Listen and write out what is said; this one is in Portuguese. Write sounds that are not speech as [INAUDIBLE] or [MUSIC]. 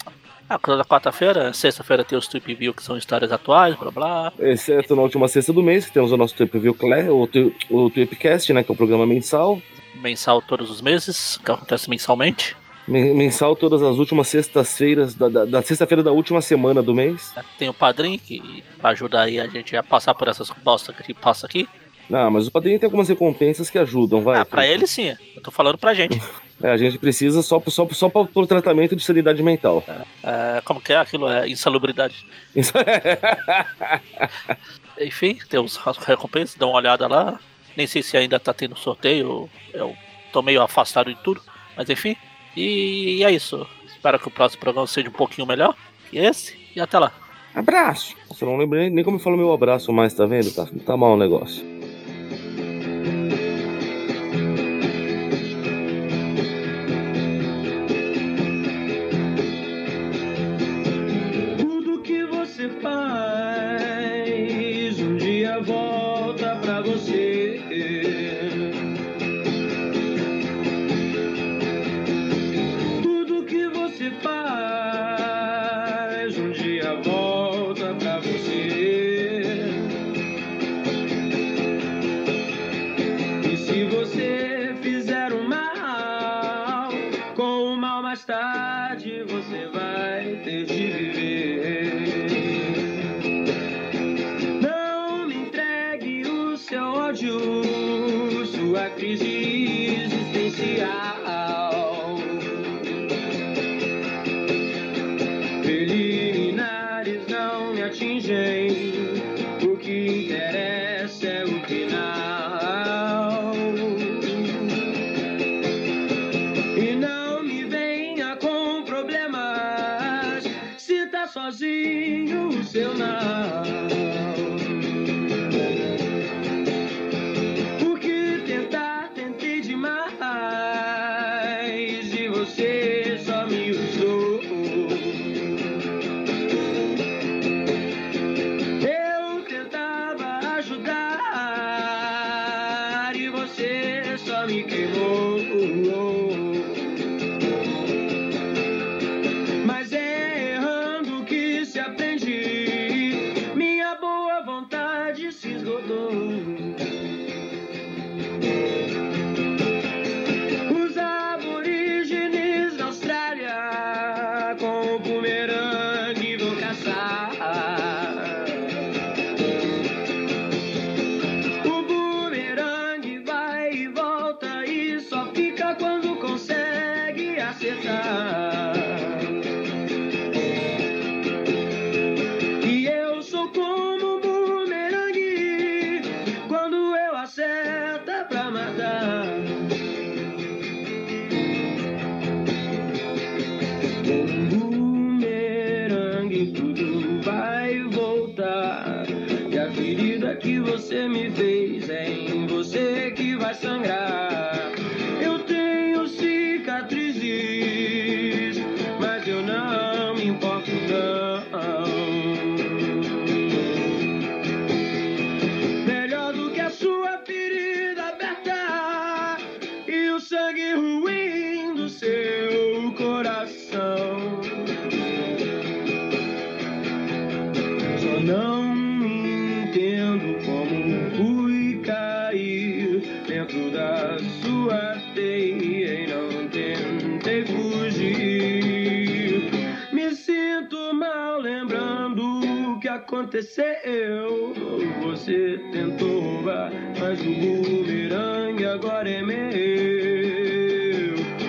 Ah, toda quarta-feira, sexta-feira tem os Trip View, que são histórias atuais, blá blá. Exceto na última sexta do mês, que temos o nosso Trip View Classic, o, Tri- o Tripcast, né? Que é um programa mensal. Mensal todos os meses, que acontece mensalmente. Men- Mensal todas as últimas sextas-feiras, da, da- da sexta-feira da última semana do mês. Tem o Padrim, que ajuda aí a gente a passar por essas bosta que a gente passa aqui. Não, Ah, mas o padrinho tem algumas recompensas que ajudam, vai. Ah, pra ele sim, eu tô falando pra gente. É, a gente precisa só, pro- só, pro- só pro- pro tratamento de sanidade mental. É, como que é aquilo? É insalubridade. [LAUGHS] Isso é. Enfim, tem os as recompensas, dá uma olhada lá. Nem sei se ainda tá tendo sorteio, eu tô meio afastado de tudo, mas enfim. E é isso. Espero que o próximo programa seja um pouquinho melhor que esse. E até lá. Abraço! Nossa, eu não lembro nem, nem como eu falo meu abraço mais, tá vendo? Tá, tá mal o negócio. Tudo que você faz um dia volta pra você. Tudo que você faz um dia volta pra você. E se você fizer o mal, com o mal mais tarde você vai ter de viver. Não me entregue o seu ódio, da crise existencial. Preliminares não me atingem, o que interessa é o final. E não me venha com problemas, se tá sozinho o seu não. Porque tentar, tentei demais e você só me usou. Eu tentava ajudar e você só me queimou. Mas é errando que se aprende. Minha boa vontade se esgotou. Os aborígenes da Austrália com o bumerangue vão caçar. O bumerangue vai e volta e só fica quando consegue acertar. E eu sou como um bumerangue quando eu acerto pra matar. Um bumerangue tudo vai voltar. E a ferida que você me fez é em você que vai sangrar. Eu tenho cicatrizes, mas eu não me importo não. Melhor do que a sua ferida aberta e o sangue ruim do seu coração. Só não entendo como fui cair dentro da sua teia e não tentei fugir. Me sinto mal lembrando o que aconteceu. Você tentou roubar, mas o bumerangue. é